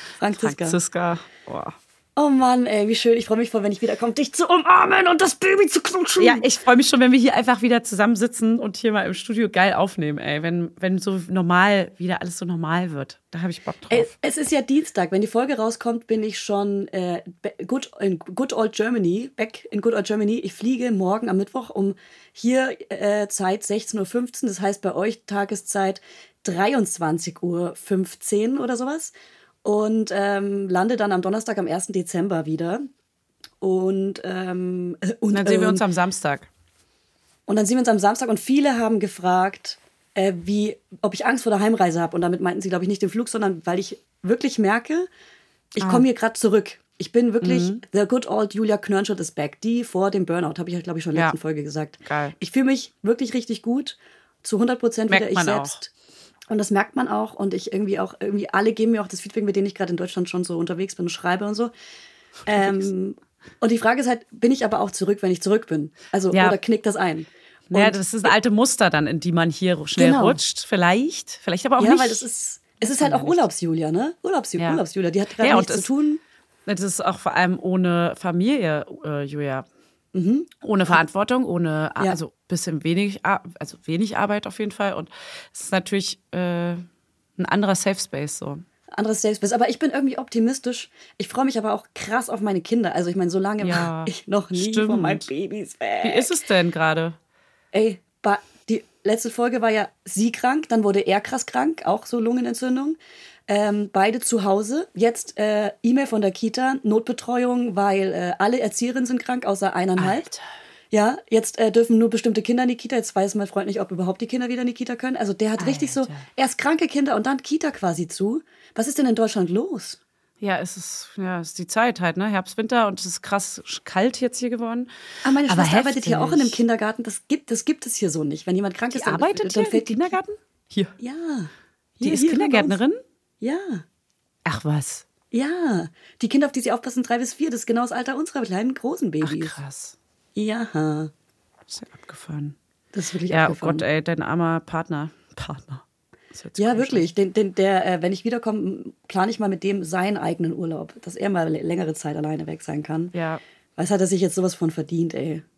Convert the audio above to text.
Frank Ziska. Franziska. Boah. Oh Mann, ey, wie schön. Ich freue mich voll, wenn ich wiederkomme, dich zu umarmen und das Baby zu knutschen. Ja, ich freue mich schon, wenn wir hier einfach wieder zusammensitzen und hier mal im Studio geil aufnehmen, ey. Wenn, wenn so normal, wieder alles so normal wird. Da habe ich Bock drauf. Ey, es ist ja Dienstag. Wenn die Folge rauskommt, bin ich schon äh, good, in Good Old Germany, back in Good Old Germany. Ich fliege morgen am Mittwoch um hier äh, Zeit 16.15 Uhr. Das heißt bei euch Tageszeit 23.15 Uhr oder sowas. Und ähm, lande dann am Donnerstag, am 1. Dezember wieder. Und, ähm, und Und dann sehen wir uns am Samstag. und dann sehen wir uns am Samstag und viele haben gefragt, äh, wie, ob ich Angst vor der Heimreise habe. Und damit meinten sie, glaube ich, nicht den Flug, sondern weil ich wirklich merke, ich Ah. komme hier gerade zurück. Ich bin wirklich, Mhm. the good old Julia Knörnschott is back. Die vor dem Burnout, habe ich ja, glaube ich, schon in der Ja. letzten Folge gesagt. Geil. Ich fühle mich wirklich richtig gut, zu 100 Prozent wieder ich selbst. Und das merkt man auch. Und ich irgendwie auch, irgendwie alle geben mir auch das Feedback, mit denen ich gerade in Deutschland schon so unterwegs bin und schreibe und so. Ähm, und die Frage ist halt, bin ich aber auch zurück, wenn ich zurück bin? Also, Ja. oder knickt das ein? Ja, Und- das ist alte Muster dann, in die man hier schnell Genau. rutscht. Vielleicht, vielleicht aber auch ja, nicht. weil das ist, es ist halt auch Urlaubsjulia, ne? Urlaubs Ja. Urlaubsjulia, die hat gerade Ja, nichts zu tun. Das ist auch vor allem ohne Familie, äh, Julia. Mhm. Ohne Verantwortung, ohne, Ja. also bisschen wenig, also wenig Arbeit auf jeden Fall. Und es ist natürlich äh, ein anderer Safe Space so. Anderes Safe Space. Aber ich bin irgendwie optimistisch. Ich freue mich aber auch krass auf meine Kinder. Also ich meine, so lange Ja, war ich noch nie stimmt. von meinen Babys weg. Wie ist es denn gerade? Ey, die letzte Folge war ja sie krank, dann wurde er krass krank, auch so Lungenentzündung. Ähm, beide zu Hause. Jetzt äh, E-Mail von der Kita, Notbetreuung, weil äh, alle Erzieherinnen sind krank, außer eineinhalb. Ja, jetzt äh, dürfen nur bestimmte Kinder in die Kita. Jetzt weiß mein Freund nicht, ob überhaupt die Kinder wieder in die Kita können. Also der hat richtig so erst kranke Kinder und dann Kita quasi zu. Was ist denn in Deutschland los? Ja, es ist, ja, es ist die Zeit halt, ne? Herbst, Winter und es ist krass kalt jetzt hier geworden. Ah, meine Aber Schwester arbeitet hier auch in einem. Kindergarten. Das gibt, das gibt es hier so nicht. Wenn jemand krank Die ist, dann, arbeitet dann hier im fällt die Kindergarten? Hier. Ja. Die Hier- ist hier. Kindergärtnerin? Ja. Ach was. Ja, die Kinder, auf die sie aufpassen, drei bis vier, das ist genau das Alter unserer kleinen, großen Ach Babys. krass. ja, Das ist ja abgefahren. das ist wirklich Ja, oh abgefahren. Gott, ey, dein armer Partner. Partner. Ja, wirklich. Den, den, der, äh, wenn ich wiederkomme, plane ich mal mit dem seinen eigenen Urlaub, dass er mal längere Zeit alleine weg sein kann. Ja, Was hat er sich jetzt sowas von verdient, ey?